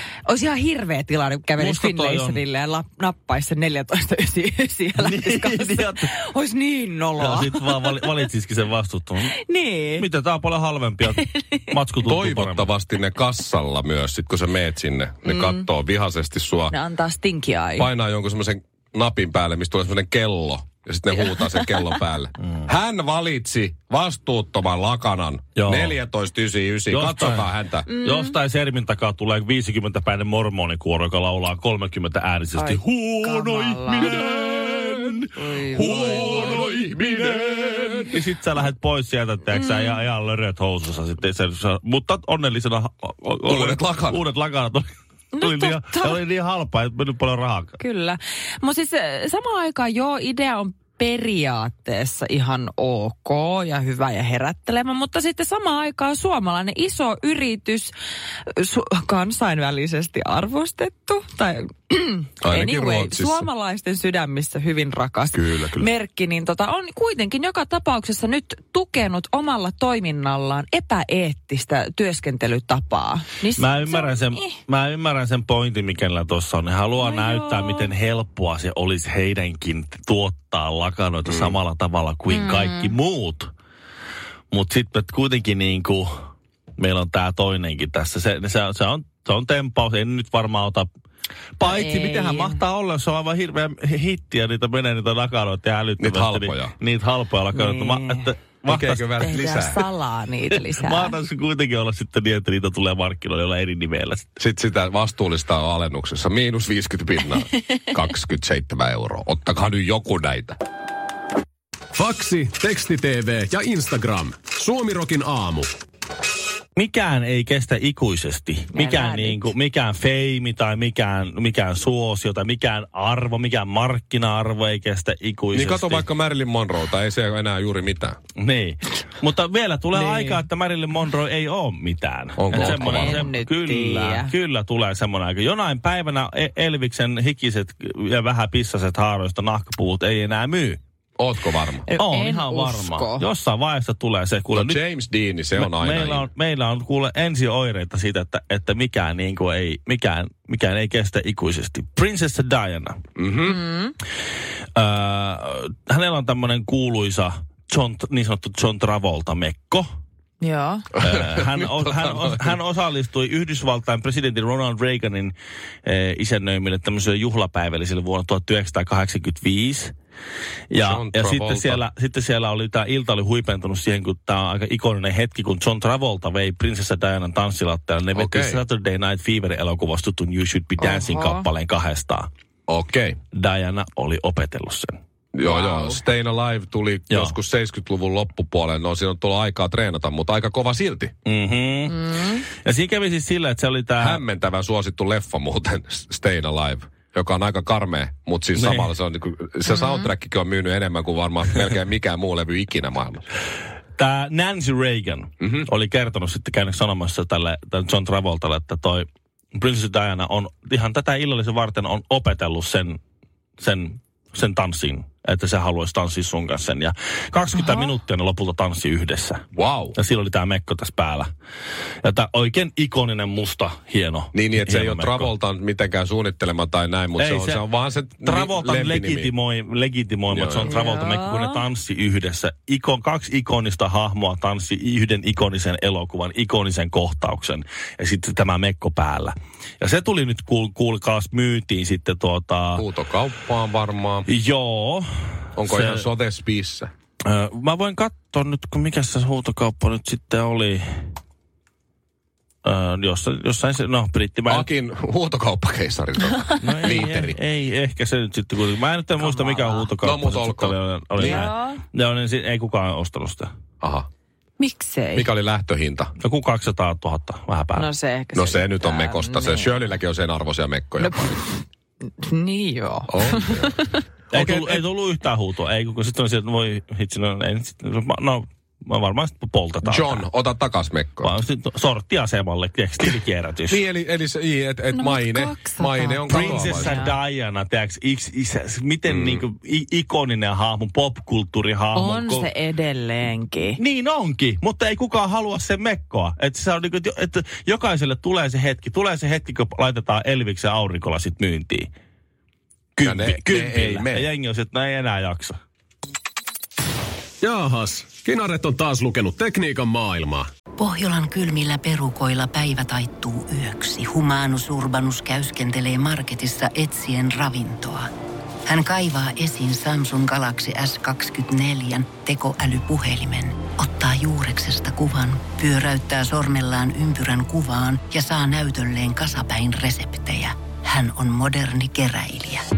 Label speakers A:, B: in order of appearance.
A: olisi ihan hirveä tilanne, kun kävelisi
B: Musta toi
A: Finlaysonille ja la- nappaisi sen 14 siellä.
B: Niin, niin.
A: olisi niin
B: Ja
A: noloa.
B: sitten vaan vali, valitsisikin sen vastuuttoman.
A: Niin.
B: Mitä, tämä on paljon halvempia. Matsku tuntuu paremmin.
C: Toivottavasti ne kassalla myös, sit kun sä meet sinne, ne mm. kattoo vihaisesti sua,
A: Ne antaa stinky eye.
C: painaa jonkun semmoisen napin päälle, mistä tulee semmoinen kello, ja sitten ne huutaa sen kellon päälle.
B: Mm.
C: Hän valitsi vastuuttoman lakanan.
B: Joo.
C: 14.99.
B: Jostain.
C: Katsotaan häntä.
B: Mm. Jostain sermin takaa tulee 50-päinen mormonikuoro, joka laulaa 30 äänisesti.
A: Ai,
B: Huono
A: kamalaa.
B: ihminen!
A: Oi,
B: Huono ihminen! Ja sit sä lähet pois sieltä, teeksä, mm. ja ihan löröt housussa. Sitten se, se, mutta onnellisena... o- o-
C: Uudet lakanat.
B: Uudet lakanat oli,
A: No
B: oli, niin,
A: totta.
B: ne oli niin halpaa, että mennyt paljon rahaa.
A: Kyllä. Mutta siis eh, samaan aikaan joo, idea on periaatteessa ihan ok ja hyvä ja herättelemä, mutta sitten samaan aikaan suomalainen iso yritys, eh, su- kansainvälisesti arvostettu, tai
C: Ainakin
A: anyway,
C: Ruotsissa.
A: suomalaisten sydämissä hyvin rakas
C: Kyllä, kyllä.
A: merkki, niin tota, on kuitenkin joka tapauksessa nyt tukenut omalla toiminnallaan epäeettistä työskentelytapaa. Niin se-
B: Mä
A: se
B: ymmärrän,
A: on-
B: sen,
A: eh.
B: mä ymmärrän sen pointin, mikä niillä tuossa on. Ne haluaa
A: No
B: no näyttää,
A: joo.
B: joo. miten helppoa se olisi heidänkin tuottaa lakanoita mm. samalla tavalla kuin mm. kaikki muut. Mutta sitten kuitenkin niin kuin, meillä on tämä toinenkin tässä. Se, se, se, on, se on tempaus, en nyt varmaan ota... Paitsi,
A: Ei.
B: mitenhän mahtaa olla, jos on aivan hirveä hittiä, niitä menee niitä lakanoita ja älyttömästi.
C: Niitä halpoja.
B: Niin, niitä halpoja lakanoita. Niin.
A: Niin.
B: Ma, että,
C: Tekeekö
B: mahtais-
C: vähän
A: Tehdään
C: lisää?
A: salaa niitä lisää.
B: mahtaisi kuitenkin olla sitten niin, että niitä tulee markkinoille jollain eri nimellä sitten.
C: Sitten sitä vastuullista on alennuksessa. Miinus 50 pinnaa. 27 euroa. Ottakaa nyt joku näitä.
D: Faksi, teksti TV ja Instagram. Suomirokin aamu.
B: mikään ei kestä ikuisesti. Mikään,
A: nyt.
B: niin kuin, mikään feimi tai mikään, mikään suosio tai mikään arvo, mikään markkina-arvo ei kestä
C: Niin
B: ikuisesti.
C: kato vaikka Marilyn Monroeta, ei se ole enää juuri mitään.
B: Niin. Mutta vielä tulee
A: Niin.
B: niin. aika, että Marilyn Monroe ei ole mitään.
C: Onko?
B: Et semmoinen-
A: En nyt
B: kyllä,
A: tiedä.
B: kyllä tulee semmoinen aika. Jonain päivänä E- Elviksen hikiset ja vähän pissaset haaroista nahkapuut ei enää myy.
C: Ootko varma?
A: En
B: Oon ihan
A: usko.
B: varma. Jossain vaiheessa tulee se. Kuule,
C: No James Dean, niin se on
B: me-
C: aina.
B: meillä, on, meillä on kuule ensi oireita siitä, että, että mikään, niin kuin ei, mikään, mikään ei kestä ikuisesti. Princess Diana.
C: Mm-hmm.
B: Öö, hänellä on tämmöinen kuuluisa John, niin sanottu John Travolta-mekko.
A: Joo.
B: Öö, hän, o- hän, o- hän osallistui Yhdysvaltain presidentin Ronald Reaganin eh, isännöimille tämmöiselle juhlapäivälliselle vuonna 1985. Ja,
C: John
B: ja sitten,
C: Travolta.
B: siellä, sitten siellä oli tämä ilta oli huipentunut siihen, kun tämä on aika ikoninen hetki, kun John Travolta vei prinsessa Dianan tanssilattialle. Ne veti
C: Okei.
B: Saturday Night Fever-elokuvasta tutun You Should Be Dancing
A: Oho.
B: kappaleen kahdestaan.
C: Okei. Okay.
B: Diana oli opetellut sen.
C: Joo, wow. joo. Stayin Alive tuli joo.
B: Joo.
C: joskus 70-luvun loppupuoleen. No siinä on tullut aikaa treenata, mutta aika kova silti.
B: Mm-hmm. Mm-hmm. Ja siinä kävi siis sillä, että se oli tämä...
C: Hämmentävän suosittu leffa muuten, Stayin Alive joka on aika karmea, mutta siis
B: Niin.
C: samalla se on, niinku- se soundtrackikin on myynyt enemmän kuin varmaan melkein mikään muu levy ikinä maailmassa.
B: tämä Nancy Reagan
C: Mhm.
B: mm-hmm. oli kertonut sitten käynyt sanomassa tälle, tälle John Travoltalle, että toi Princess Diana on ihan tätä illallisen varten on opetellut sen, sen, sen tanssin, että se haluaisi tanssia sun kanssa sen. Ja 20 Aha. minuuttia ne lopulta tanssi yhdessä.
C: Wow.
B: Ja silloin oli tämä mekko tässä päällä. Ja tämä oikein ikoninen musta, hieno.
C: Niin, niin että se ei
B: hieno
C: ole
B: mekko.
C: Travoltan mitenkään suunnittelema tai näin, mutta
B: Ei
C: se on, se,
B: se-
C: se on vaan se
B: Travoltan legitimoi, legitimoi
C: Niin, Joo,
B: se on
C: joo.
B: Travolta mekko, kun ne tanssi yhdessä. Ikon, kaksi ikonista hahmoa tanssi yhden ikonisen elokuvan, ikonisen kohtauksen ja sitten tämä mekko päällä. Ja se tuli nyt, kuul, kuulkaas, myytiin sitten tuota...
C: Huutokauppaan varmaan.
B: Joo.
C: Onko se...
B: Se-
C: ihan sotespiissä?
B: Ö, Mä voin katsoa nyt, kun mikä se huutokauppa nyt sitten oli. Ö, jossain, jossain se, no brittimäinen.
C: Akin huutokauppakeisari.
B: No ei,
C: Liiteri.
B: ei, ei, ehkä se nyt sitten kuitenkin. Mä en nyt en muista mikä huutokauppa.
C: No, mut
B: se nyt
C: olkoon.
B: Oli, oli, oli
C: Niin.
B: näin. Joo, niin si- ei kukaan ostanut sitä.
C: Aha.
A: Miksei?
C: Mikä oli lähtöhinta?
B: Joku 200 000, vähän päälle.
A: No se ehkä
C: No se nyt on
A: selittää.
C: mekosta. Se
A: Niin.
C: Shirleylläkin on sen arvoisia mekkoja. Oh,
A: No, Niin joo.
C: On.
B: ei,
C: okei,
B: tullut,
C: et-
B: ei tullut yhtään huutoa. Ei, kun sitten on sieltä, voi hitsi, no, ei, nyt sit, no mä varmaan sitten poltetaan.
C: John,
B: tää.
C: ota takas mekkoja.
B: Vaan sitten sorttiasemalle, tiedätkö, tilikierrätys.
C: Niin, eli, eli se, i, et, et
A: No, mut
C: maine,
A: 200.
C: maine on
B: Princessa
C: katoavainen.
B: No, Diana, tiedätkö, is, is, miten mm. niinku, i, ikoninen hahmo, popkulttuurihahmo.
A: On
B: ko-
A: se edelleenkin.
B: Niin onkin, mutta ei kukaan halua sen mekkoa. Että se on niinku, että jo- että jokaiselle tulee se hetki, tulee se hetki, kun laitetaan Elviksen aurinkolasit myyntiin.
C: Ja ne-
B: Kympi,
C: ne ei
B: kympillä.
C: mene.
B: ja jengi on se, että no ei enää jaksa.
D: Jaahas, kinaret on taas lukenut tekniikan maailmaa.
E: Pohjolan kylmillä perukoilla päivä taittuu yöksi. Humanus Urbanus käyskentelee marketissa etsien ravintoa. Hän kaivaa esiin Samsung Galaxy S24 tekoälypuhelimen, ottaa juureksesta kuvan, pyöräyttää sormellaan ympyrän kuvaan ja saa näytölleen kasapäin reseptejä. Hän on moderni keräilijä.